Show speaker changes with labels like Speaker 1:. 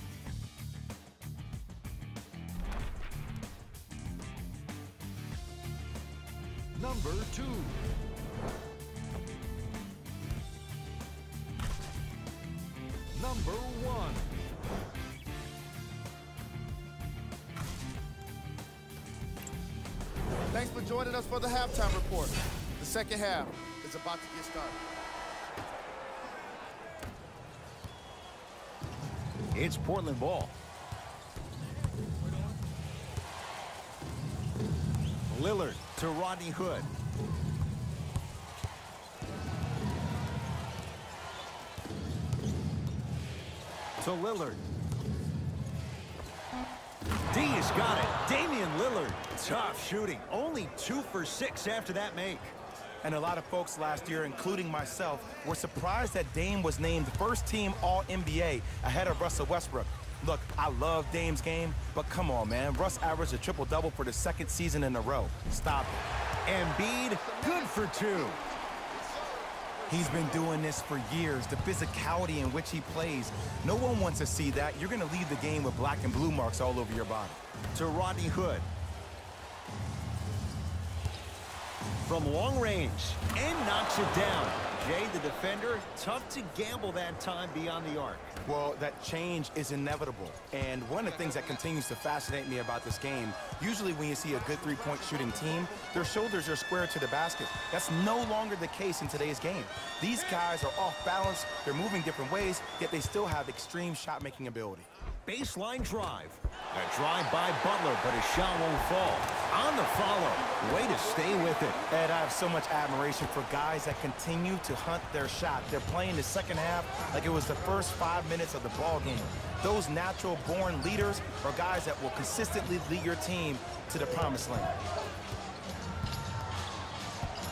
Speaker 1: Number two. Number one.
Speaker 2: Thanks for joining us for the halftime report. The second half is about to get started.
Speaker 3: It's Portland ball. Lillard to Rodney Hood. To Lillard. D has got it. Damian Lillard. Tough shooting. Only two for six after that make.
Speaker 4: And a lot of folks last year, including myself, were surprised that Dame was named first team All-NBA ahead of Russell Westbrook. Look, I love Dame's game, but come on, man. Russ averaged a triple-double for the second season in a row. Stop it.
Speaker 3: Embiid, good for two.
Speaker 4: He's been doing this for years, the physicality in which he plays. No one wants to see that. You're going to leave the game with black and blue marks all over your body.
Speaker 3: To Rodney Hood. From long range, and knocks it down. Jay, the defender, tough to gamble that time beyond the arc.
Speaker 4: Well, that change is inevitable. And one of the things that continues to fascinate me about this game, usually when you see a good three-point shooting team, their shoulders are square to the basket. That's no longer the case in today's game. These guys are off balance, they're moving different ways, yet they still have extreme shot-making ability.
Speaker 3: Baseline drive. A drive by Butler, but his shot won't fall. On the follow. Way to stay with it.
Speaker 4: Ed, I have so much admiration for guys that continue to hunt their shot. They're playing the second half like it was the first five minutes of the ball game. Those natural-born leaders are guys that will consistently lead your team to the promised land.